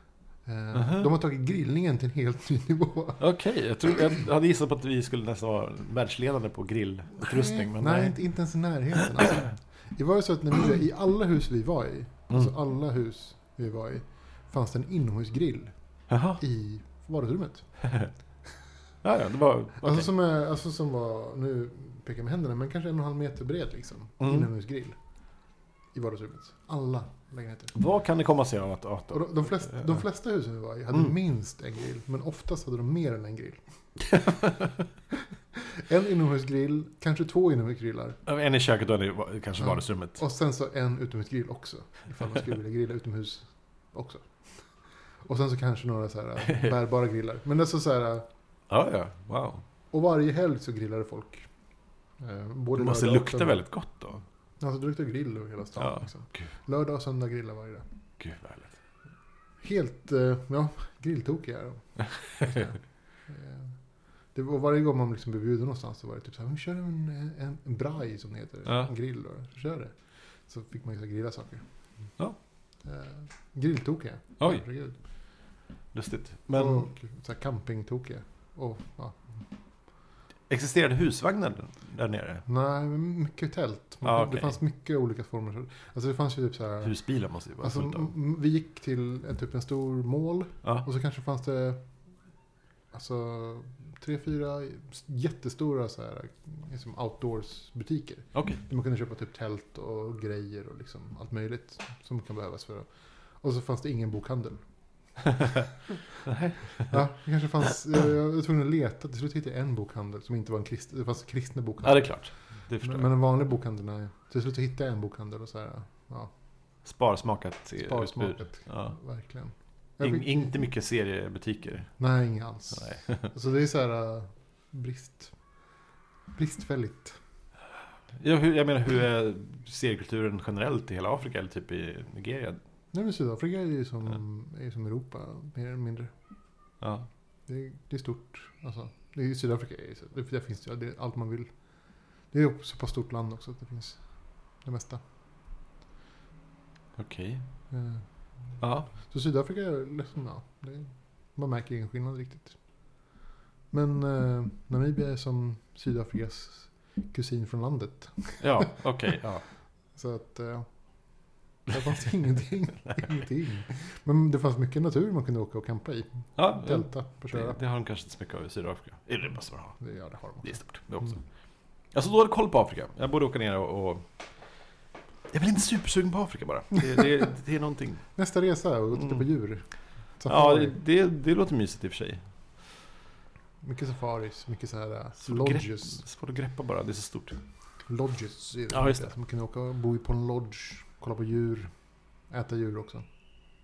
Eh, Aha. De har tagit grillningen till en helt ny nivå. Okej, jag, tror- jag hade gissat på att vi skulle nästan vara världsledande på grillutrustning. Men nej, nej. Inte, inte ens i närheten. Alltså, det var ju så att när vi, i alla hus vi var i, alltså Mm. alla hus vi var i, fanns det en inomhusgrill Jaha, i vardagsrummet. ja, ja, det var... okej. Alltså, som, är, alltså som var, nu pekar jag med händerna, men kanske en och en halv meter bred liksom. Mm. Inomhusgrill. I vardagsrummet. Alla lägenheter. Vad kan det komma sig av att... att Och de, de, flesta, de flesta husen vi var i hade Mm. minst en grill, men oftast hade de mer än en grill. en inomhusgrill, kanske två inomhusgrillar. en i köket och en i va- kanske Ja. vardagsrummet. Och sen så en utomhusgrill också. Ifall man skulle vilja grilla utomhus också. Och sen så kanske några så här äh, bärbara grillar. Men alltså så här, Ja, ja, wow. och varje helg så grillade folk. Eh, Både Det måste lördag och lukta söndag. väldigt gott då. Alltså det luktar grill över hela stan. Ja. Liksom. Gud. Lördag och söndag grillar varje dag. Gud, vad härligt. Helt, eh, ja, grilltokiga är de. Eh, Det var varje gång man liksom blev bjuden någonstans så var det typ så här, "Men kör en, en, en braj som det heter, Ja. en grill då. Så kör det. Så fick man ju så här grilla saker. Ja. Eh, grilltokiga. Oj, Herregud. lustigt. Men Och så här campingtokiga. Och, ja. existerade husvagnar där nere? Nej, men mycket tält. Man, Ja, Det Ah, okej. fanns mycket olika former. Alltså det fanns ju typ så här. Husbilar måste ju vara Alltså, fullt av. m- vi gick till en, typ en stor mål Ja. och så kanske fanns det alltså, tre, fyra jättestora så här, liksom outdoors-butiker. Okej. Där Man kunde köpa typ tält och grejer och liksom allt möjligt som kan behövas för att... Och så fanns det ingen bokhandel. Nej. Ja, det kanske fanns... Jag, jag var tvungen att leta. Till slut hittade jag en bokhandel som inte var en kristen... Det fanns Ja, kristna det är bokhandel. klart. Det förstår men, jag. men en vanlig bokhandel, nej. Till slut hittade jag en bokhandel och så här... Ja, Sparsmakat eh, utbud. sparsmakat. Ja. Verkligen. Jag In, fick- inte mycket seriebutiker. Nej, inget alls. Nej. Så det är så här... äh, Brist... Bristfälligt. Ja, hur, jag menar, hur är seriekulturen generellt i hela Afrika eller typ i Nigeria? Nej, men Sydafrika är ju som, är ju som Europa, mer eller mindre. Ja. Det är, det är stort. Alltså, det är, i Sydafrika är ju så- det, där finns det, ju- det är allt man vill. Det är ju så pass stort land också att det finns det mesta. Okej. Eh, Ja. Så Sydafrika är liksom, ja, det, man märker ingen skillnad riktigt. Men eh, Namibia är som Sydafrikas kusin från landet. Ja, okej. ja. Så att... Eh, det fanns ingenting. ingenting. Men det fanns mycket natur man kunde åka och campa i. ja det, Delta på Köra. det, det har de kanske inte så mycket av i Sydafrika. Eller det måste man ha. Det, ja, det har de Det är också. stort det också. Mm. Jag har så dålig koll på Afrika. Jag borde åka ner och... och... Jag är väl inte supersugen på Afrika bara. Det, det, det är någonting. Nästa resa, och titta på Mm. djur. Ja, Safari. det, det, det låter mysigt i och för sig. Mycket safaris, mycket så här eh, Svårt att lodges. Svårt att greppa bara, det är så stort. Lodges är det Ja, just mycket. det. Man kunde åka och bo på en lodge, kolla på djur, äta djur också.